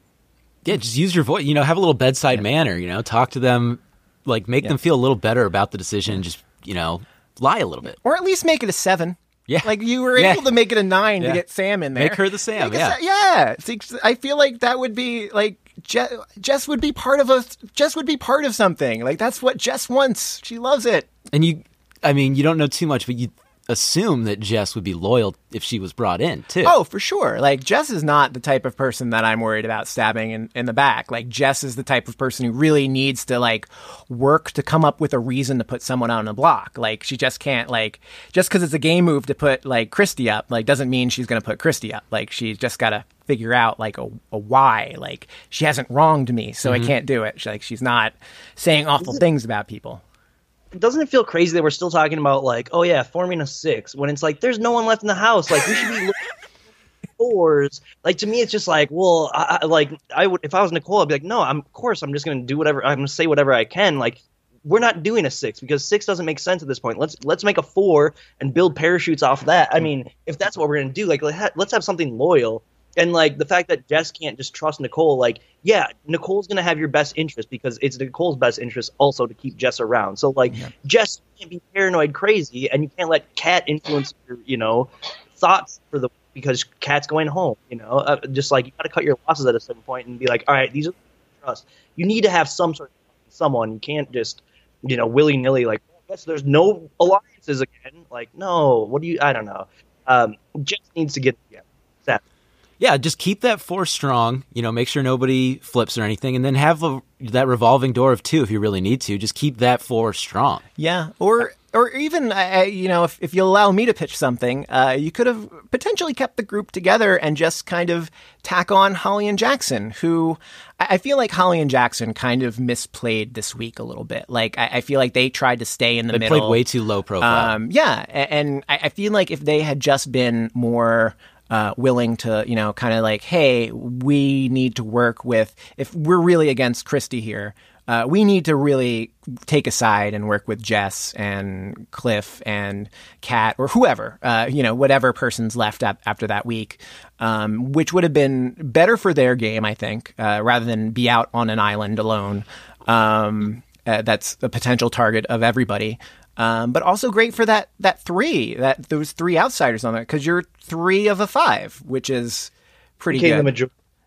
Yeah, just use your voice. You know, have a little bedside manner. You know, talk to them, like make them feel a little better about the decision. Just you know, lie a little bit. or at least make it a seven. Yeah. like you were Yeah. able to make it a nine Yeah. to get Sam in there. Make her the Sam, Make yeah. Yeah. See, I feel like that would be like Je- Jess would be part of a Jess would be part of something. Like that's what Jess wants. She loves it. And you, I mean, you don't know too much, but you assume that Jess would be loyal if she was brought in too. Oh, for sure. Like Jess is not the type of person that I'm worried about stabbing in, in the back. Like Jess is the type of person who really needs to like work to come up with a reason to put someone on the block. Like she just can't like just because it's a game move to put like Christie up, like doesn't mean she's gonna put Christie up. Like she's just gotta figure out like a, a why. Like she hasn't wronged me, so I mm-hmm. can't do it. She, like she's not saying awful things about people. doesn't it feel crazy that we're still talking about like, oh yeah, forming a six when it's like there's no one left in the house. Like we should be fours. Like to me, it's just like, well, I, I, like I would if I was Nicole, I'd be like, no, I'm of course I'm just gonna do whatever I'm gonna say whatever I can. Like we're not doing a six because six doesn't make sense at this point. Let's let's make a four and build parachutes off that. I mm. mean, if that's what we're gonna do, like let ha- let's have something loyal. And like the fact that Jess can't just trust Nicole, like yeah, Nicole's gonna have your best interest because it's Nicole's best interest also to keep Jess around. So like Jess can't be paranoid crazy, and you can't let Kat influence your you know thoughts for the because Kat's going home. You know, uh, just like you got to cut your losses at a certain point and be like, all right, these are the you trust. You need to have some sort of someone. You can't just you know willy nilly like. I guess there's no alliances again. Like, no, what do you? I don't know. Um, Jess needs to get together. Yeah, just keep that four strong. You know, make sure nobody flips or anything, and then have a, that revolving door of two if you really need to. Just keep that four strong. Yeah, or or even I- you know if, if you allow me to pitch something, uh, you could have potentially kept the group together and just kind of tack on Holly and Jackson, who I feel like Holly and Jackson kind of misplayed this week a little bit. Like I, I feel like they tried to stay in the They middle. played way too low profile. Um, yeah, a- and I I feel like if they had just been more uh, willing to, you know, kind of like, hey, we need to work with, if we're really against Christie here, uh, we need to really take a side and work with Jess and Cliff and Kat or whoever, uh, you know, whatever person's left ap- after that week, um, which would have been better for their game, I think, uh, rather than be out on an island alone. Um, uh, that's a potential target of everybody. Um, but also great for that that three that those three outsiders on there because you're three of a five, which is pretty became the good. majority.